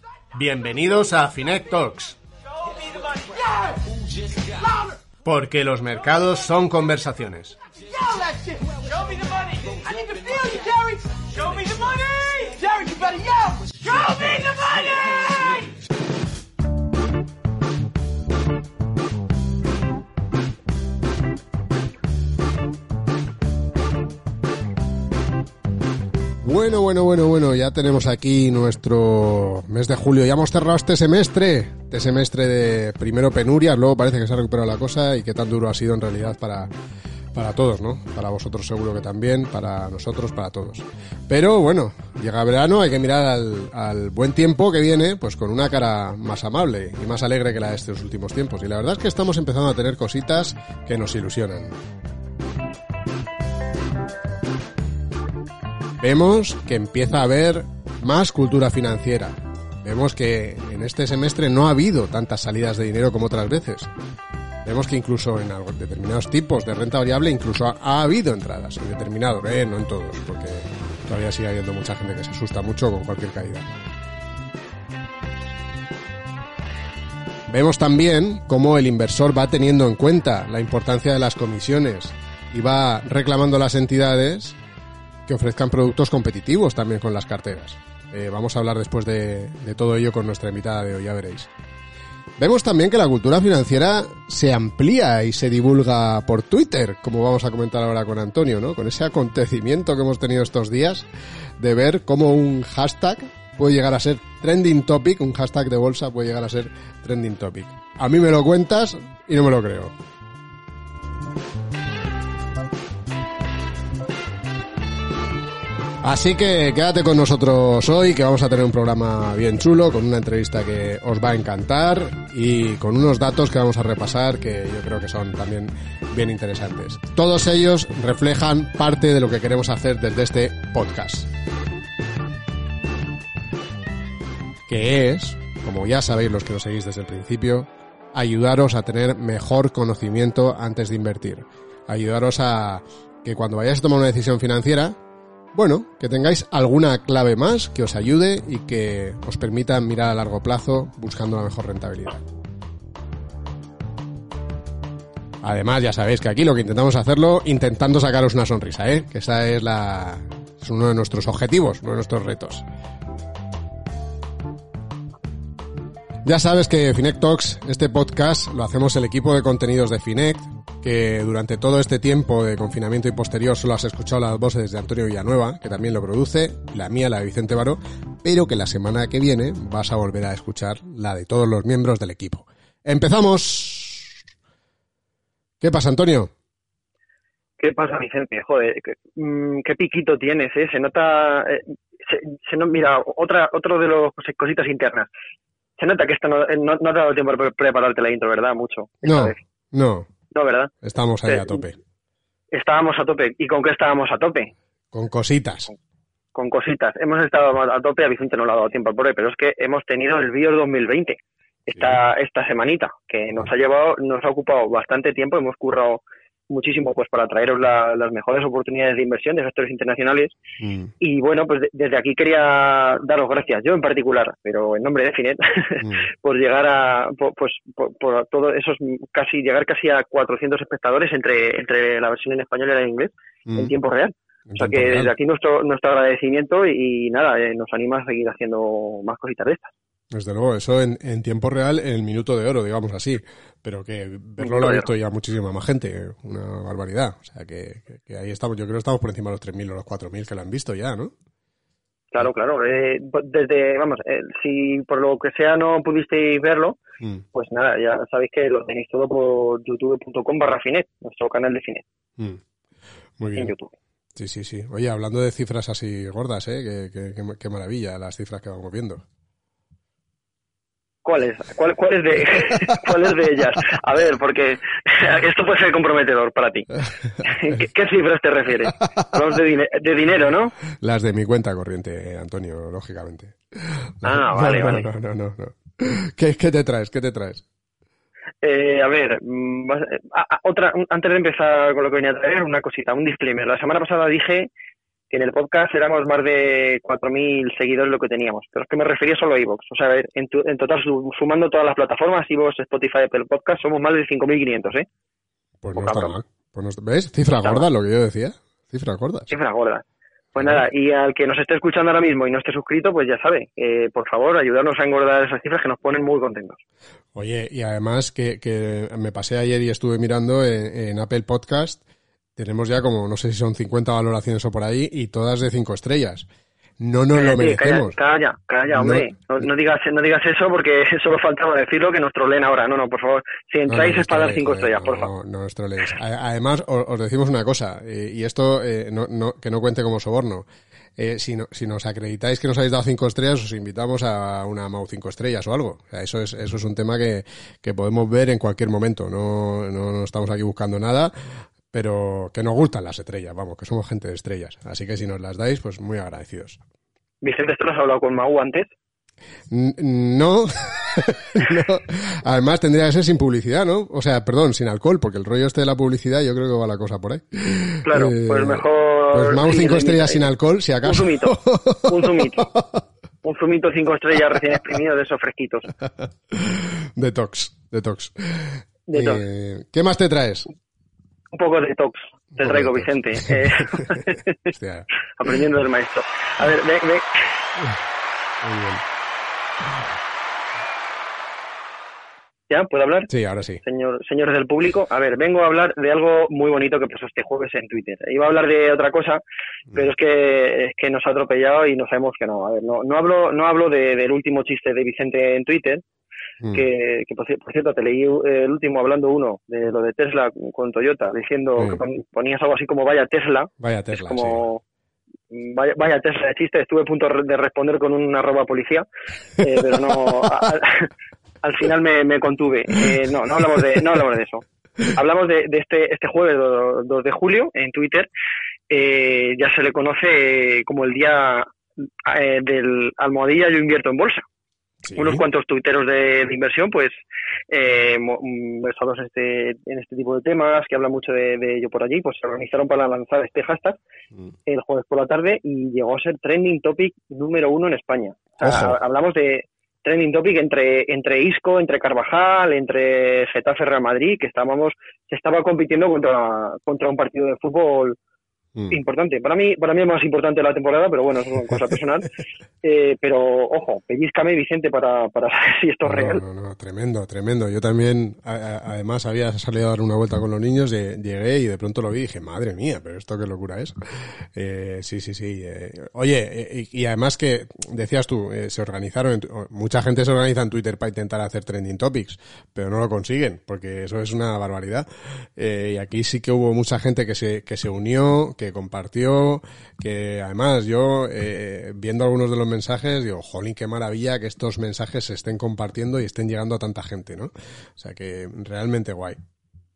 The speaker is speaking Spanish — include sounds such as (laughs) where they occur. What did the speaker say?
Bienvenidos a Finet Talks. Show me the money. Porque los mercados son conversaciones. Yell that shit. Show Bueno, bueno, bueno, bueno, ya tenemos aquí nuestro mes de julio. Ya hemos cerrado este semestre, este semestre de primero penurias, luego parece que se ha recuperado la cosa y qué tan duro ha sido en realidad para, para todos, ¿no? Para vosotros seguro que también, para nosotros, para todos. Pero bueno, llega verano, hay que mirar al, al buen tiempo que viene, pues con una cara más amable y más alegre que la de estos últimos tiempos. Y la verdad es que estamos empezando a tener cositas que nos ilusionan. Vemos que empieza a haber más cultura financiera. Vemos que en este semestre no ha habido tantas salidas de dinero como otras veces. Vemos que incluso en determinados tipos de renta variable incluso ha habido entradas, en determinados, ¿eh? no en todos, porque todavía sigue habiendo mucha gente que se asusta mucho con cualquier caída. Vemos también cómo el inversor va teniendo en cuenta la importancia de las comisiones y va reclamando a las entidades que ofrezcan productos competitivos también con las carteras. Eh, vamos a hablar después de, de todo ello con nuestra invitada de hoy, ya veréis. Vemos también que la cultura financiera se amplía y se divulga por Twitter, como vamos a comentar ahora con Antonio, ¿no? Con ese acontecimiento que hemos tenido estos días de ver cómo un hashtag puede llegar a ser trending topic, un hashtag de bolsa puede llegar a ser trending topic. A mí me lo cuentas y no me lo creo. Así que quédate con nosotros hoy, que vamos a tener un programa bien chulo, con una entrevista que os va a encantar y con unos datos que vamos a repasar que yo creo que son también bien interesantes. Todos ellos reflejan parte de lo que queremos hacer desde este podcast. Que es, como ya sabéis los que nos seguís desde el principio, ayudaros a tener mejor conocimiento antes de invertir. Ayudaros a que cuando vayáis a tomar una decisión financiera, bueno, que tengáis alguna clave más que os ayude y que os permita mirar a largo plazo buscando la mejor rentabilidad. Además, ya sabéis que aquí lo que intentamos hacerlo intentando sacaros una sonrisa, ¿eh? Que esa es la es uno de nuestros objetivos, uno de nuestros retos. Ya sabes que Finect Talks, este podcast, lo hacemos el equipo de contenidos de Finect, que durante todo este tiempo de confinamiento y posterior solo has escuchado las voces de Antonio Villanueva, que también lo produce, la mía, la de Vicente Baró, pero que la semana que viene vas a volver a escuchar la de todos los miembros del equipo. ¡Empezamos! ¿Qué pasa, Antonio? ¿Qué pasa, Vicente? Joder, qué, mm, qué piquito tienes, ¿eh? Se nota... eh, se, se no- mira, otra, otro de los cos- cositas internas. Se nota que esto no, eh, no, no te ha dado tiempo para prepararte la intro, ¿verdad? Mucho. No, vez. no, No, ¿verdad? estamos ahí Eh, a tope. Estábamos a tope. ¿Y con qué estábamos a tope? Con cositas. Con cositas. Hemos estado a tope, a Vicente no le ha dado tiempo al pobre, pero es que hemos tenido el BIOS 2020 esta, esta semanita, que nos ha llevado, nos ha ocupado bastante tiempo, hemos currado muchísimo pues para traeros la- las mejores oportunidades de inversión de sectores internacionales Mm. Y bueno, pues de- desde aquí quería daros gracias, yo en particular, pero en nombre de Finet, Mm. (laughs) por llegar a, por, pues, por, por todo esos, casi, llegar casi a 400 espectadores entre, entre la versión en español y la en inglés Mm. en tiempo real. O sea que desde aquí nuestro, nuestro agradecimiento y, nada, eh, nos anima a seguir haciendo más cositas de estas. Desde luego, eso en, en tiempo real, en el minuto de oro, digamos así. Pero que verlo lo ha visto ya muchísima más gente. Una barbaridad. O sea, que, que- ahí estamos. Yo creo que estamos por encima de los 3.000 o los 4.000 que lo han visto ya, ¿no? Claro, claro. eh, desde, vamos, eh, si por lo que sea no pudisteis verlo, Mm, pues nada, ya sabéis que lo tenéis todo por youtube.com barra Finet, nuestro canal de Finet mm. Muy en bien. YouTube. Sí, sí, sí. Oye, hablando de cifras así gordas, ¿eh? Qué, qué- qué- qué maravilla las cifras que vamos viendo. ¿Cuál es? ¿Cuál, cuál es de, (laughs) ¿Cuál es de ellas? A ver, porque (laughs) esto puede ser comprometedor para ti. ¿Qué, qué cifras te refieres? Hablamos de, dine- de dinero, ¿no? Las de mi cuenta corriente, Antonio, lógicamente. Ah, No, vale, no, vale. No, no, no, no. ¿Qué, qué te traes? ¿Qué te traes? Eh, a ver, mm, eh, ah, ah, otra, antes de empezar con lo que venía a traer, una cosita, un disclaimer. La semana pasada dije en el podcast éramos más de 4.000 seguidores lo que teníamos. Pero es que me refería solo a iVoox. O sea, a ver, en, en total, sumando todas las plataformas, iVoox, Spotify, Apple Podcast, somos más de 5.500, ¿eh? Pues no está mal. Pues ¿Ves? Cifra gorda, lo que yo decía. Cifra gorda. Cifra gorda. Pues nada, y al que nos esté escuchando ahora mismo y no esté suscrito, pues ya sabe, eh, por favor, ayudarnos a engordar esas cifras que nos ponen muy contentos. Oye, y además que, que me pasé ayer y estuve mirando en, Apple Podcast, tenemos ya como, no sé si son 50 valoraciones o por ahí, y todas de 5 estrellas. No nos lo merecemos. Calla, calla, hombre. No, digas, no digas eso porque (laughs) solo faltaba decirlo que nos troleen ahora. No, no, por favor. Si entráis es para dar cinco estrellas, por favor. No, nos troleéis. Además, os, decimos una cosa, eh, y esto eh, no, no, que no cuente como soborno. Eh, si, no, si nos acreditáis que nos habéis dado cinco estrellas, os invitamos a una MAU cinco estrellas o algo. eso es, eso es un tema que, que podemos ver en cualquier momento. No, no, no estamos aquí buscando nada pero que nos gustan las estrellas, vamos, que somos gente de estrellas. Así que si nos las dais, pues muy agradecidos. Vicente, ¿esto lo has hablado con Mau antes? (laughs) No. Además tendría que ser sin publicidad, ¿no? O sea, perdón, sin alcohol, porque el rollo este de la publicidad yo creo que va la cosa por ahí. Claro, pues eh, mejor... Pues Mau cinco estrellas sin alcohol, si acaso. Un zumito, (laughs) un zumito. Un zumito cinco estrellas recién exprimido de esos fresquitos. Detox, detox. detox. Eh, ¿Qué más te traes? Un poco de detox te traigo, Vicente. (laughs) Eh, (laughs) aprendiendo del maestro. A ver, ve, ve. Muy bien. ¿Ya? ¿Puedo hablar? Sí, ahora sí. Señor, señores del público, a ver, vengo a hablar de algo muy bonito que pasó este jueves en Twitter. Iba a hablar de otra cosa, pero es que, es que nos ha atropellado y no sabemos que no. A ver, no, no hablo, no hablo del último chiste de Vicente en Twitter, Mm. que, por, cierto te leí eh, el último hablando uno de lo de Tesla con Toyota diciendo que ponías algo así como vaya Tesla vaya Tesla como vaya, vaya, Tesla de chiste estuve a punto de responder con una arroba policía eh, pero no (laughs) al final me, me contuve. Eh, no no hablamos de no hablamos de eso. Hablamos de, de este este jueves 2 de julio en Twitter. Ya se le conoce como el día del almohadilla yo invierto en bolsa unos cuantos tuiteros de, inversión, pues, eh, basados en este, en este tipo de temas, que hablan mucho de, ello por allí, pues se organizaron para lanzar este hashtag mm. el jueves por la tarde y llegó a ser trending topic número uno en España. hablamos de trending topic entre, entre Isco, entre Carvajal, entre Getafe Real Madrid, que estábamos, se estaba compitiendo contra, contra un partido de fútbol Mm. importante. Para mí, para mí es más importante la temporada, pero bueno, es una cosa (laughs) personal. Eh, pero ojo, pellizcame Vicente para, para saber si esto es real. No, no, tremendo, tremendo. Yo también, además, había salido a dar una vuelta con los niños, llegué y de pronto lo vi y dije, madre mía, pero esto qué locura es. Eh, sí, sí, sí. Eh, oye, y, además que decías tú, se organizaron, mucha gente se organiza en Twitter para intentar hacer trending topics, pero no lo consiguen, porque eso es una barbaridad. y aquí sí que hubo mucha gente que se, que se unió, que compartió, que además yo, eh, viendo algunos de los mensajes, digo, jolín, qué maravilla que estos mensajes se estén compartiendo y estén llegando a tanta gente, ¿no? O sea que realmente guay.